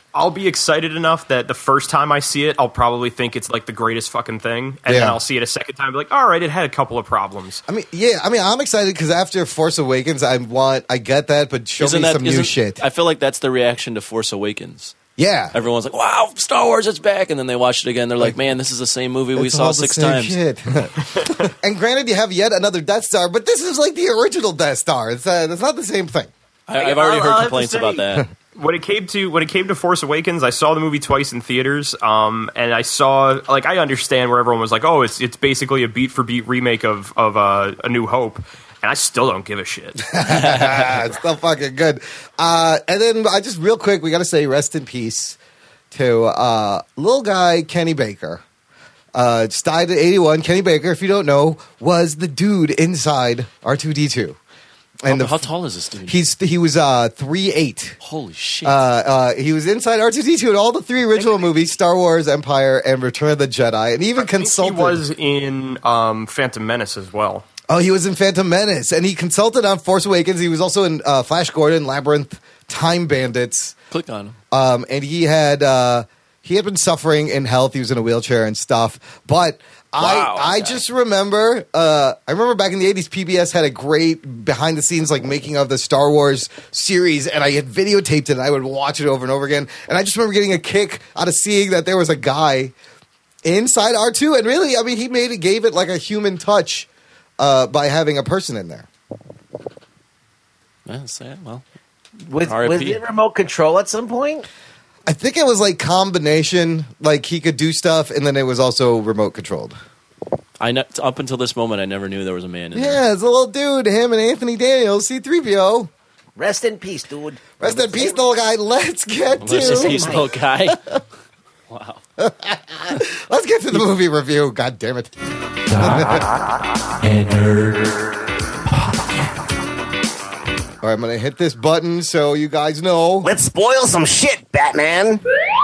I'll be excited enough that the first time I see it, I'll probably think it's like the greatest fucking thing, and then Yeah. I'll see it a second time, and be like, all right, it had a couple of problems. I mean, yeah. I mean, I'm excited because after Force Awakens, I want, I get that, but show me some new isn't- shit. I feel like that's the reaction to Force Awakens. yeah, Everyone's like, "Wow, Star Wars is back!" And then they watch it again. They're like, "Man, this is the same movie we It's saw all the six same times." shit. and granted, you have yet another Death Star, but this is like the original Death Star. It's uh, it's not the same thing. I, I've already I'll- I'll heard have to complaints say- about that. when it came to when it came to Force Awakens, I saw the movie twice in theaters, um, and I saw like I understand where everyone was like, oh, it's it's basically a beat for beat remake of of uh, A New Hope, and I still don't give a shit. Ah, it's still fucking good. Uh, and then I just real quick, we got to say rest in peace to uh, little guy Kenny Baker. Uh, just died at 81. Kenny Baker, if you don't know, was the dude inside R2D2. And how, the, how tall is this dude? he's he was uh, three eight. holy shit. Uh, uh, he was inside R2D2 in all the three original movies: Star Wars, Empire, and Return of the Jedi, and even I think he consulted. was in um, Phantom Menace as well. Oh, he was in Phantom Menace, and he consulted on Force Awakens. He was also in uh, Flash Gordon, Labyrinth, Time Bandits, Click on him. um, and he had uh, he had been suffering in health. He was in a wheelchair and stuff. But Wow, I I okay. just remember uh, I remember back in the eighties, PBS had a great behind the scenes like making of the Star Wars series, and I had videotaped it. and I would watch it over and over again, and I just remember getting a kick out of seeing that there was a guy inside R two, and really, I mean, he made it gave it like a human touch uh, by having a person in there. Yeah, say it. Well, Was, was R.I.P. it remote control at some point? I think it was like combination, like he could do stuff, and then it was also remote controlled. I ne- up until this moment, I never knew there was a man in there. Yeah, it's a little dude, him and Anthony Daniels, C3PO. Rest in peace, dude. Rest in peace, little guy. Let's get Rest in to peace, little guy. Oh, wow. let's get to the movie review. God damn it! and nerd. All right, I'm gonna hit this button so you guys know Let's spoil some shit, Batman.